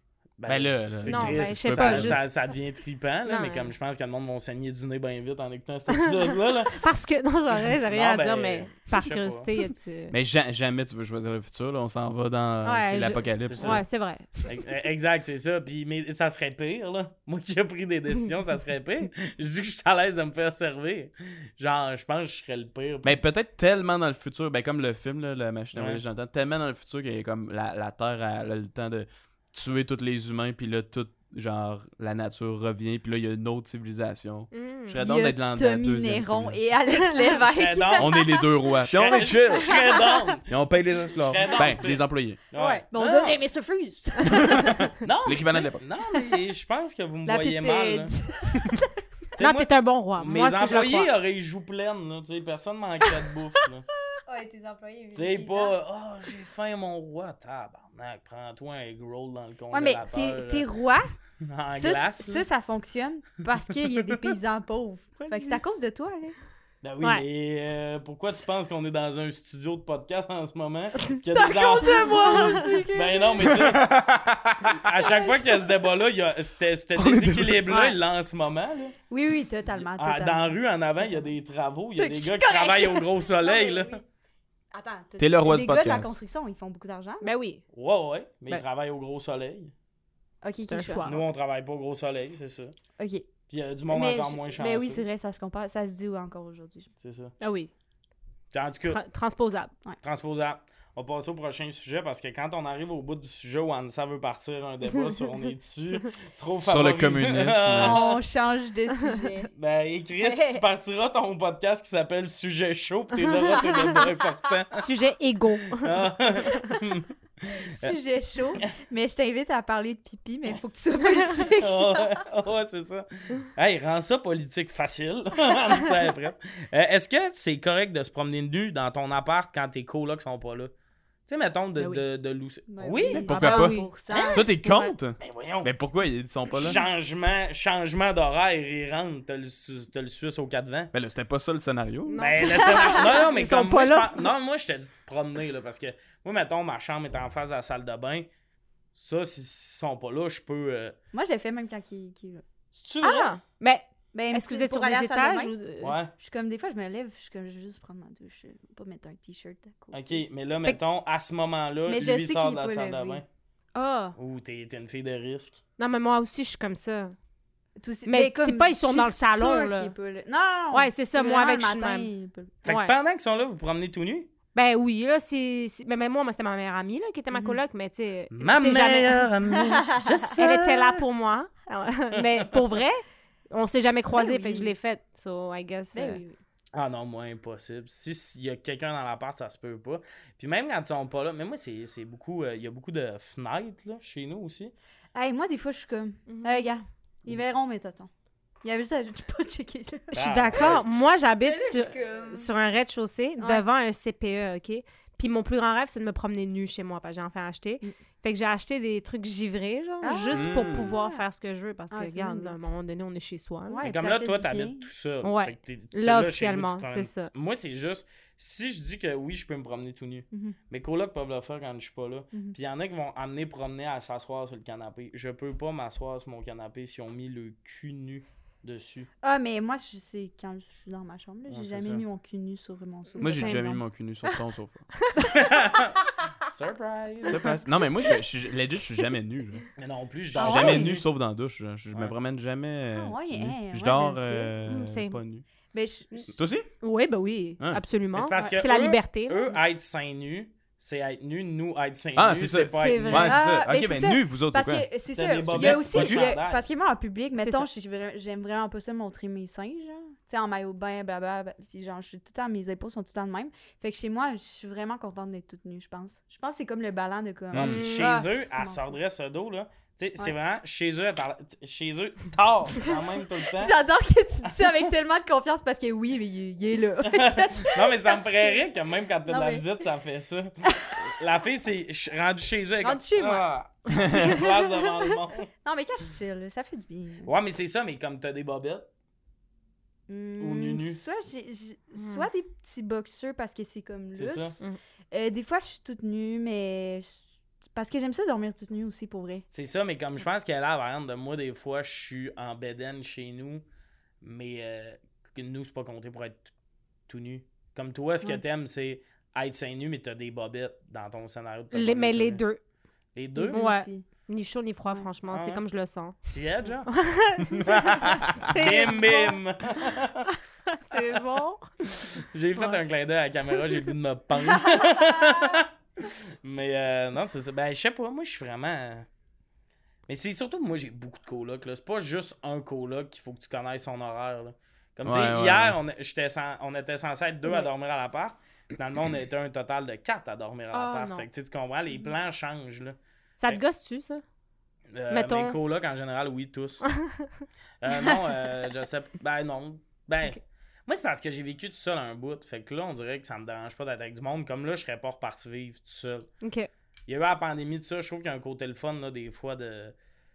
Ben là, là. c'est Non, triste, ben, je sais ça, pas, ça- juste- ça, ça devient trippant, là, Non, mais mais- comme je pense que le monde va saigner du nez bien vite en écoutant cet épisode-là. là. Parce que, non, j'aurais j'ai rien Non, à dire, ben, mais je par sais pas. curiosité, tu... Mais ja- jamais tu veux choisir le futur. Là. On s'en va dans Ouais, c'est je- l'apocalypse. c'est ça. là. Ouais, c'est vrai. E- exact, c'est ça. Puis, mais ça serait pire, là. Moi qui ai pris des décisions, ça serait pire. Je dis que je suis à l'aise de me faire servir. Genre, je pense que je serais le pire. Mais Ben, peut-être tellement dans le futur, ben comme le film, là, la machine à Ouais. voyager dans le temps, tellement dans le futur que comme la, la Terre a, elle a le temps de tuer tous les humains, puis là, tout, genre, la nature revient, puis là, il y a une autre civilisation. Mm. Je serais Puis donc il y a d'être dans dans la Tommy deuxième. Néron civilisation. Ah, et Alex Je serais Lévesque. down. On est les deux rois. Puis on est chill. Je serais down. Et on paye les esclaves. Je serais dans, Ben, tu sais. les employés. Ouais. Bon, Non, on est Mr. Freeze. Non, Oh, L'équivalent de tu sais, Non, mais je pense que vous me La voyez piscine. mal. là. Tu sais, Non, moi, t'es un bon roi. Ah, mes Moi, si je le employés crois. auraient les joues pleines, là, tu sais, personne manquerait de bouffe. là. ouais, tes employés. Tu sais, pas « Ah, j'ai faim, mon roi! » Tabarnak, prends-toi un egg roll dans le Ouais, mais congélateur. t'es- là, t'es roi, En ça, glace, là. ça, ça fonctionne parce qu'il y a des paysans pauvres. Fait que c'est à cause de toi, là. Ben oui, Ouais. mais euh, pourquoi tu penses qu'on est dans un studio de podcast en ce moment? Que C'est à des cause de enfants- moi, on dit que- Ben non, mais tu sais, à chaque fois qu'il y a ce débat-là, il y a c'était- c'était déséquilibre-là, Ouais. il l'a en ce moment. là. Oui, oui, totalement, Ah, totalement. dans la rue, en avant, il y a des travaux, il y a C'est des que gars c'est qui correct. travaillent au gros soleil, là. Non, mais oui. Attends, t'as- T'es le roi les du gars de la podcast. construction, ils font beaucoup d'argent. euh, Ben oui. Ouais, ouais, mais Ben- ils travaillent au gros soleil. OK, OK, un je suis- choix. Ah. Nous, on travaille pas au gros soleil, c'est ça. OK. Puis il y a du monde mais encore je- moins chanceux. mais oui, c'est vrai, ça se compare, ça se dit encore aujourd'hui. c'est ça. Ah oui. Puis En tout cas, Tra- transposable. transposable. On va passer au prochain sujet parce que quand on arrive au bout du sujet où Anissa veut partir un débat sur on est dessus, trop Sur le favorisé- communisme. On change de sujet. Ben, et Chris, tu partiras ton podcast qui s'appelle Sujet chaud, puis tes auras tes débats importants. Sujet égaux. Ah. sujet chaud, mais je t'invite à parler de pipi, mais il faut que tu sois politique. ouais, ouais, c'est ça. Hey, rends ça politique facile. On sait après. Euh, Est-ce que c'est correct de se promener nu dans ton appart quand tes colocs sont pas là? Tu sais, mettons, de, Ben oui. de, de lousser- Ben oui, oui, pourquoi ah pas? ben oui. Toi, t'es contre? ben voyons. Mais pourquoi ils sont pas là? Changement, changement d'horaire, ils rentrent. T'as le, Su- t'as le Suisse au 4 vents. Ben là, c'était pas ça le scénario. Non. Ben, le scénario- non, non, mais Ils comme sont moi, pas je là. pense- Non, moi, je te dis de te promener, là, parce que moi, mettons, ma chambre est en face de la salle de bain. Ça, s'ils sont pas là, je peux. euh, Moi, je l'ai fait même quand il... qu'il- C'est-tu vrai? Ah! Mais Ben, Est-ce que vous c'est êtes pour sur des aller à la salle de étages bain. ou... euh, Ouais. Je suis comme, des fois, je me lève, je suis comme, je vais juste prendre ma douche. Je vais pas mettre un t-shirt à côté. OK, mais là, Fait que- mettons, à ce moment-là, Mais lui je il sais sort qu'il de la est pas salle de levé. bain. Ah! Ou t'es t'es une fille de risque. Non, mais moi aussi, je suis comme ça. Tout aussi- Mais comme, c'est pas, ils sont je suis dans le salon, sûre là. qu'il peut le- Non, non, Ouais, Oh, c'est ça, c'est moi, vraiment avec, le je suis de matin, même. il peut le- Fait Ouais. que pendant qu'ils sont là, vous vous promenez tout nu. Ben oui, là, c'est... c'est- Mais, mais moi, moi, c'était ma meilleure amie, là, qui était ma Mhm. coloc, mais tu sais... Ma c'est jamais- meilleure amie. Je sais. Elle était là pour moi. mais pour vrai, on s'est jamais croisés, Ben fait que je oui. l'ai faite. So, I guess... Ben euh, oui, oui. Ah non, moi, impossible. Si- S'il y a quelqu'un dans l'appart, ça se peut pas. Puis même quand ils sont pas là, mais moi, c'est c'est beaucoup. euh, Il y a beaucoup de fenêtres là, chez nous aussi. Hey, moi, des fois, je suis comme, Mhm. hey, gars, ils verront mes tontons. Il y a juste à pas checker. là. Euh, Je suis Ah, d'accord. Moi, j'habite Je sur, suis comme- sur un rez-de-chaussée Mm-hmm. Ouais. devant un CPE, OK? Puis mon plus grand rêve, c'est de me promener nue chez moi, parce que j'ai enfin acheté. Mm. Fait que j'ai acheté des trucs givrés, genre, Ah! juste pour Mm. pouvoir faire ce que je veux, parce que, Ah, c'est une regarde, bonne là, à un idée. moment donné, on est chez soi. là. Ouais, Mais puis comme ça là, fait toi, du bien. t'habites tout seul. Ouais. Fait que t'es- t'es Là, chez vous, tu te officiellement, promènes. c'est ça. Moi, c'est juste, si je dis que oui, je peux me promener tout nu, Mhm. mes colocs peuvent le faire quand je suis pas là. Mhm. Puis il y en a qui vont amener promener à s'asseoir sur le canapé. Je peux pas m'asseoir sur mon canapé si on mis le cul nu dessus. Ah, mais moi, je sais quand je suis dans ma chambre, là, Ouais, j'ai c'est jamais ça. mis mon cul nu sur mon sofa. Moi, j'ai Ben déjà mis non. mon cul nu sur ton sofa. Surprise! Surprise. Non, mais moi, je, je, suis- legit, je suis jamais nu. genre. Mais non plus, je Je dors suis Ah jamais ouais? nu sauf dans la douche. genre. Je, je me Ouais. promène jamais. euh, Ah ouais, nu. hein, je ouais, je dors le sais. euh, Mm, c'est- pas nu. Ben, je- je- Toi aussi? Oui, ben oui, Hein. absolument. Mais c'est parce Ouais. que C'est la eux- liberté. Eux, être seins nus, c'est être nu. Nous, être seins Ah, nus, c'est c'est ça. pas C'est être nu. vrai. Ouais, c'est ça. Ah, mais Ok, c'est ben ça. nu, vous autres, c'est Parce quoi? que c'est T'as ça. des Il y bobettes, a aussi. pas de il y a- chandail. parce que moi, en public, C'est mettons, je- je vra- j'aime vraiment pas ça montrer mes seins, genre. Tu sais, en maillot de bain, blablabla. Puis genre, je suis tout le temps, mes épaules sont tout le temps de même. Fait que chez moi, je suis vraiment contente d'être toute nue, je pense. Je pense que c'est comme le ballon de comme. Ah, Puis Mm. chez Ah, eux, m'en elle fous. sordrait ce dos, là. Tu sais, c'est Ouais. vraiment chez eux, elle parle- chez eux, tard, quand même tout le temps. J'adore que tu dis ça avec tellement de confiance parce que oui, mais il, il est là. non, mais ça me ferait rire que même quand t'as de Non, la mais- visite, ça fait ça. La fille, c'est ch- rendue chez eux. elle est Rendue comme, chez moi. Ah, c'est une place devant le monde. non, mais quand je suis seule, là, ça fait du bien. Ouais, mais c'est ça, mais comme t'as des bobettes. Hmm, nu-nu. Soit, j'ai- j'ai- Hmm. soit des petits boxeurs parce que c'est comme C'est ça. lousse. Hmm. Euh, des fois, je suis toute nue, mais. je- Parce que j'aime ça dormir toute nue aussi, pour vrai. C'est ça, mais comme je pense qu'elle a la variante de moi, des fois, je suis en bedaine chez nous, mais euh, que nous, c'est pas compté pour être t- tout nu. Comme toi, ce que Ouais. t'aimes, c'est être seins nu, mais t'as des bobettes dans ton scénario. de te Les- mais promener les tout nu. deux. Les Les deux? deux Ouais. aussi. Ni chaud ni froid, Ouais. franchement. Ah c'est ouais? comme je le sens. Tiède, genre? C'est bim, bim! c'est bon. J'ai fait Ouais. un clin d'œil à la caméra, j'ai le goût de me pendre. Mais euh, non, c'est ça. Ben, je sais pas, moi, je suis vraiment. euh, Mais c'est surtout que moi, j'ai beaucoup de colocs. là. C'est pas juste un coloc qu'il faut que tu connaisses son horaire. là. Comme tu sais, Ouais, ouais, hier, on, j'étais sans- on était censé être deux à Ouais. dormir à l'appart. Finalement, on était un total de quatre à dormir à Ah, non. Mm. l'appart. Fait que tu sais, tu comprends, les plans changent. Là. Ça te Ben- gosse-tu, ça? Euh, Mettons- Mes colocs, en général, oui, tous. Euh, non, euh, je sais. Ben non. Ben. Ok. Moi, c'est parce que j'ai vécu tout seul un bout. Fait que là, on dirait que ça me dérange pas d'être avec du monde. Comme là, je serais pas reparti vivre tout seul. OK. Il y a eu la pandémie de ça. Je trouve qu'il y a un côté le fun, là, des fois, de,